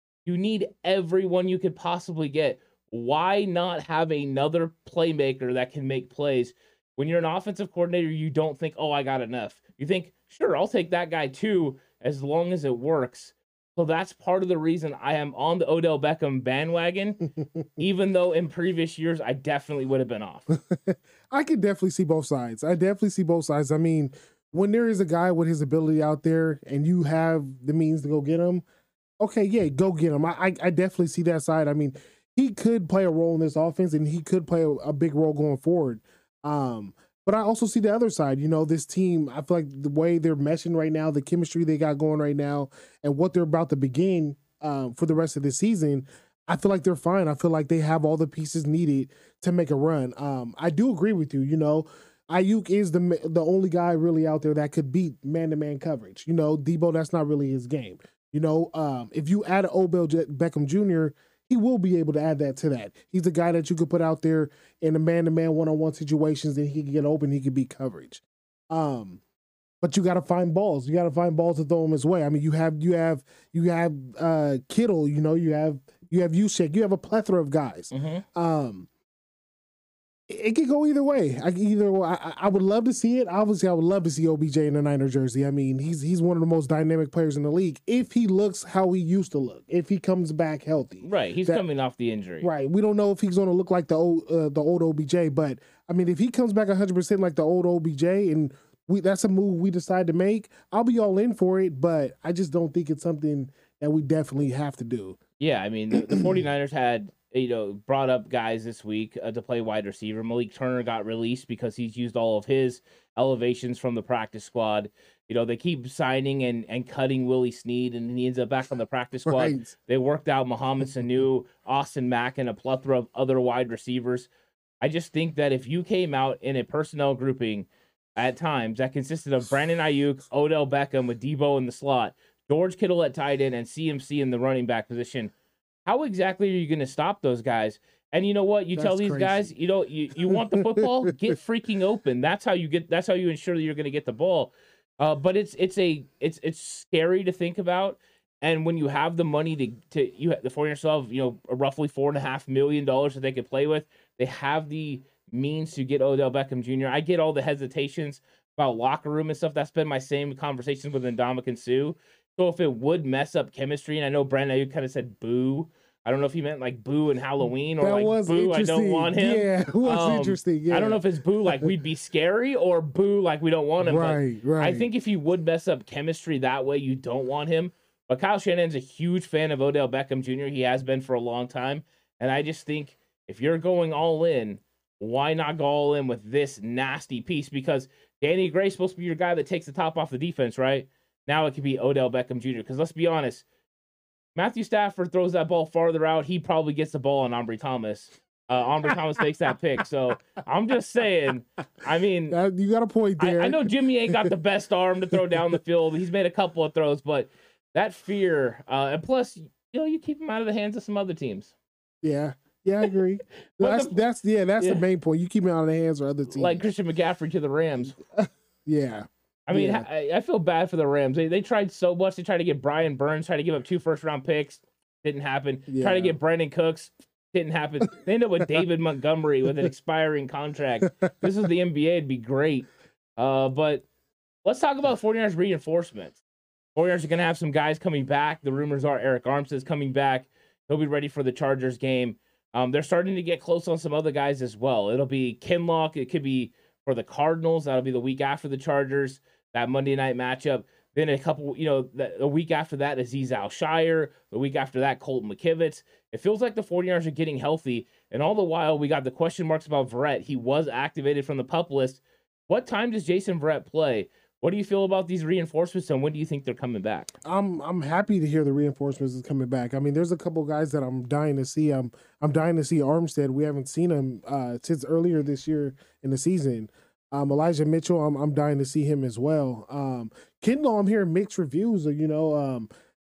You need everyone you could possibly get. Why not have another playmaker that can make plays? When you're an offensive coordinator, you don't think, oh, I got enough. You think, sure, I'll take that guy too, as long as it works. So that's part of the reason I am on the Odell Beckham bandwagon, even though in previous years I definitely would have been off. I can definitely see both sides. I definitely see both sides. I mean, when there is a guy with his ability out there and you have the means to go get him, okay, yeah, go get him. I, I, I definitely see that side. I mean, he could play a role in this offense and he could play a, a big role going forward. Um, but I also see the other side. You know, this team, I feel like the way they're meshing right now, the chemistry they got going right now, and what they're about to begin um, for the rest of the season, I feel like they're fine. I feel like they have all the pieces needed to make a run. Um, I do agree with you. You know, Aiyuk is the the only guy really out there that could beat man to man coverage. You know, Deebo, that's not really his game. You know, um, if you add Odell Beckham Jr., he will be able to add that to that. He's the guy that you could put out there in the man to man one on one situations, and he can get open, he can be coverage. Um, but you got to find balls. You got to find balls to throw him his way. I mean, you have you have you have uh Kittle. You know, you have you have Juszczyk. You have a plethora of guys. Mm-hmm. Um, it could go either way. I either I, I, would love to see it. Obviously, I would love to see OBJ in a Niner jersey. I mean, he's he's one of the most dynamic players in the league. If he looks how he used to look, if he comes back healthy, right? He's that, coming off the injury, right? We don't know if he's going to look like the old uh, the old OBJ, but I mean, if he comes back 100 percent like the old OBJ, and we that's a move we decide to make, I'll be all in for it. But I just don't think it's something that we definitely have to do. Yeah, I mean, the, the 49ers had you know, brought up guys this week uh, to play wide receiver. Malik Turner got released because he's used all of his elevations from the practice squad. You know, they keep signing and, and cutting Willie Snead, and he ends up back on the practice squad. Right. They worked out Mohamed Sanu, Austin Mack, and a plethora of other wide receivers. I just think that if you came out in a personnel grouping at times that consisted of Brandon Aiyuk, Odell Beckham with Deebo in the slot, George Kittle at tight end, and CMC in the running back position – how exactly are you going to stop those guys? And you know what? You that's tell these crazy. guys, you know, you, you want the football, get freaking open. That's how you get. That's how you ensure that you're going to get the ball. Uh, but it's it's a it's it's scary to think about. And when you have the money to to you the for yourself, you know, roughly four and a half million dollars that they could play with, they have the means to get Odell Beckham Jr. I get all the hesitations about locker room and stuff. That's been my same conversations with Ndamukong Suh. So if it would mess up chemistry, and I know Brandon, you kind of said boo. I don't know if he meant like boo and Halloween or that like boo, I don't want him. Yeah, it was um, interesting. Yeah. I don't know if it's boo like we'd be scary or boo like we don't want him. Right, right. I think if he would mess up chemistry that way, you don't want him. But Kyle Shanahan's a huge fan of Odell Beckham Jr. He has been for a long time. And I just think if you're going all in, why not go all in with this nasty piece? Because Danny Gray's supposed to be your guy that takes the top off the defense, right? Now it could be Odell Beckham Jr. Because let's be honest, Matthew Stafford throws that ball farther out. He probably gets the ball on Ambry Thomas. Uh, Thomas takes that pick. So I'm just saying. I mean, you got a point there. I, I, know Jimmy ain't got the best arm to throw down the field. He's made a couple of throws, but that fear, uh, and plus, you know, you keep him out of the hands of some other teams. Yeah. Yeah, I agree. that's the, that's yeah, that's yeah. the main point. You keep him out of the hands of other teams, like Christian McCaffrey to the Rams. yeah, I mean, yeah. I, I, feel bad for the Rams. They, they tried so much. They tried to get Brian Burns, tried to give up two first round picks. Didn't happen. Yeah. Try to get Brandin Cooks. didn't happen. They end up with David Montgomery with an expiring contract. This is the NBA. It'd be great. Uh, but let's talk about 49ers reinforcements. 49ers are going to have some guys coming back. The rumors are Arik Armstead's coming back. He'll be ready for the Chargers game. Um, they're starting to get close on some other guys as well. It'll be Kinlaw. It could be for the Cardinals. That'll be the week after the Chargers, that Monday night matchup. Then a couple, you know, the, week after that, Azeez Al-Shaair. The week after that, Colton McKivitz. It feels like the 49ers are getting healthy. And all the while, we got the question marks about Verrett. He was activated from the pup list. What time does Jason Verrett play? What do you feel about these reinforcements, and when do you think they're coming back? I'm I'm happy to hear the reinforcements is coming back. I mean, there's a couple guys that I'm dying to see. I'm I'm dying to see Armstead. We haven't seen him uh, since earlier this year in the season. Um, Elijah Mitchell, I'm I'm dying to see him as well. Um, Kinlaw, I'm hearing mixed reviews. You know, um,